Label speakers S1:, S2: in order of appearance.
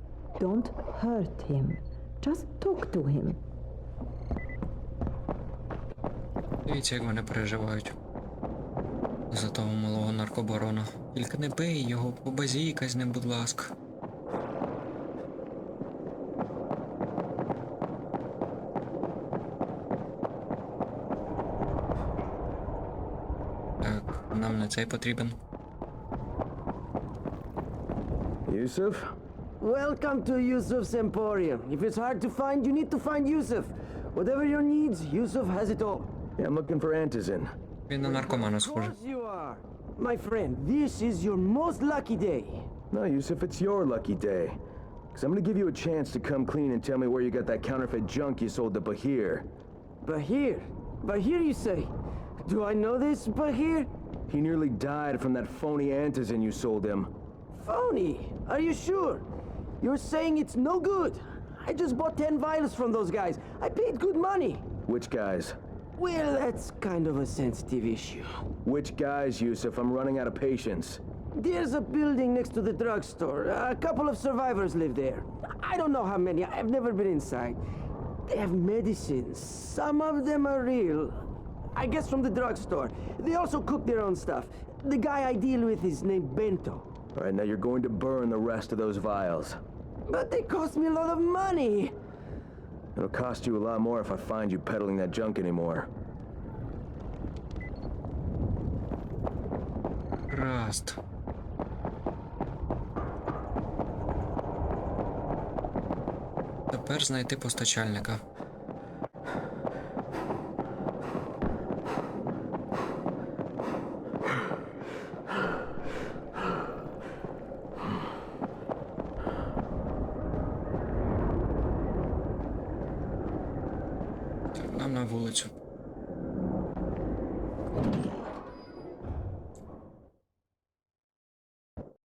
S1: Don't hurt him. Just talk to him.
S2: Дивіться, як вони переживають. За того малого наркобарона. Тільки не бий його, побазійка з ним, будь ласка. Так, нам не цей потрібен.
S3: Yusuf?
S4: Welcome to Yusuf's Emporium. If it's hard to find, you need to find Yusuf. Whatever your needs, Yusuf has it all.
S3: Yeah, I'm looking for Antizin.
S2: Він на наркомана
S4: you are. My friend, this is your most lucky day.
S3: No Yusuf, it's your lucky day. Because I'm going to give you a chance to come clean and tell me where you got that counterfeit junk you sold to Bahir.
S4: Bahir? Bahir, you say? Do I know this, Bahir?
S3: He nearly died from that phony antizin you sold him.
S4: Phony? Are you sure? You're saying it's no good. I just bought 10 vials from those guys. I paid good money.
S3: Which guys?
S4: Well, that's kind of a sensitive issue.
S3: Which guys, Yusuf? I'm running out of patience.
S4: There's a building next to the drugstore. A couple of survivors live there. I don't know how many. I've never been inside. They have medicines. Some of them are real. I guess from the drugstore. They also cook their own stuff. The guy I deal with is named Bento.
S3: All right, now you're going to burn the rest of those vials.
S4: But they cost me a lot of money.
S3: It'll cost you a lot more if I find you peddling that junk anymore.
S2: Раст. Тепер знайти постачальника.